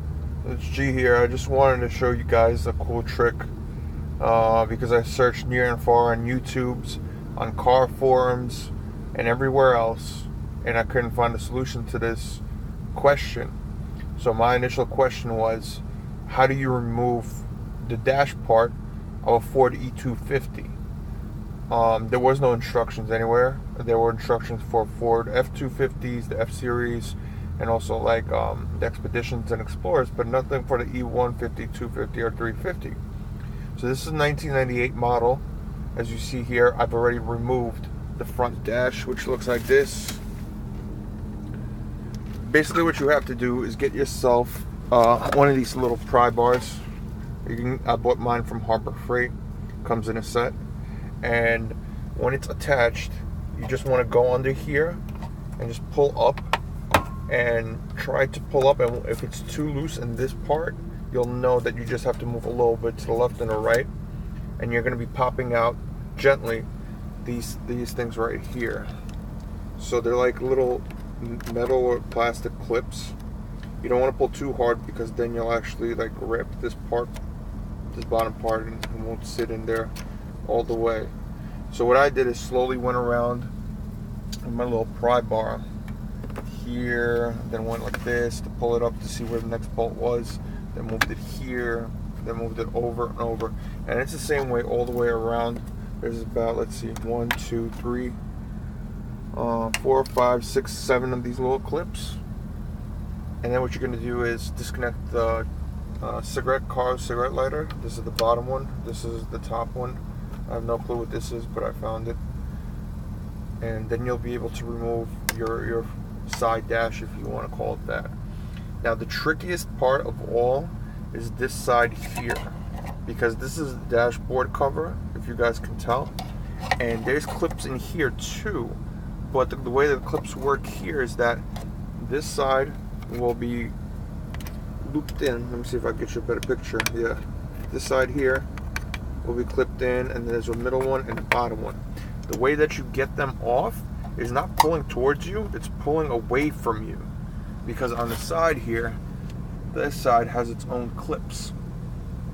it's G here. I just wanted to show you guys a cool trick uh, because I searched near and far on YouTube's, on car forums, and everywhere else and I couldn't find a solution to this question. So my initial question was, how do you remove the dash part of a Ford E250? Um, there was no instructions anywhere. There were instructions for Ford F250s, the F Series, and also like um, the Expeditions and Explorers, but nothing for the E150, 250, or 350. So this is a 1998 model. As you see here, I've already removed the front dash, which looks like this. Basically, what you have to do is get yourself uh, one of these little pry bars. Can, I bought mine from Harbor Freight. Comes in a set and when it's attached you just want to go under here and just pull up and try to pull up and if it's too loose in this part you'll know that you just have to move a little bit to the left and the right and you're going to be popping out gently these these things right here. So they're like little metal or plastic clips. You don't want to pull too hard because then you'll actually like rip this part this bottom part and it won't sit in there all the way. So what I did is slowly went around with my little pry bar here, then went like this to pull it up to see where the next bolt was, then moved it here, then moved it over and over. And it's the same way all the way around. There's about, let's see, one, two, three, uh, four, five, six, seven of these little clips. And then what you're gonna do is disconnect the uh, cigarette car cigarette lighter. This is the bottom one. This is the top one. I have no clue what this is, but I found it. And then you'll be able to remove your, your side dash if you want to call it that. Now the trickiest part of all is this side here because this is the dashboard cover if you guys can tell and there's clips in here too but the, the way the clips work here is that this side will be looped in let me see if I get you a better picture yeah this side here will be clipped in and there's a middle one and a bottom one. The way that you get them off is not pulling towards you, it's pulling away from you. Because on the side here, this side has its own clips.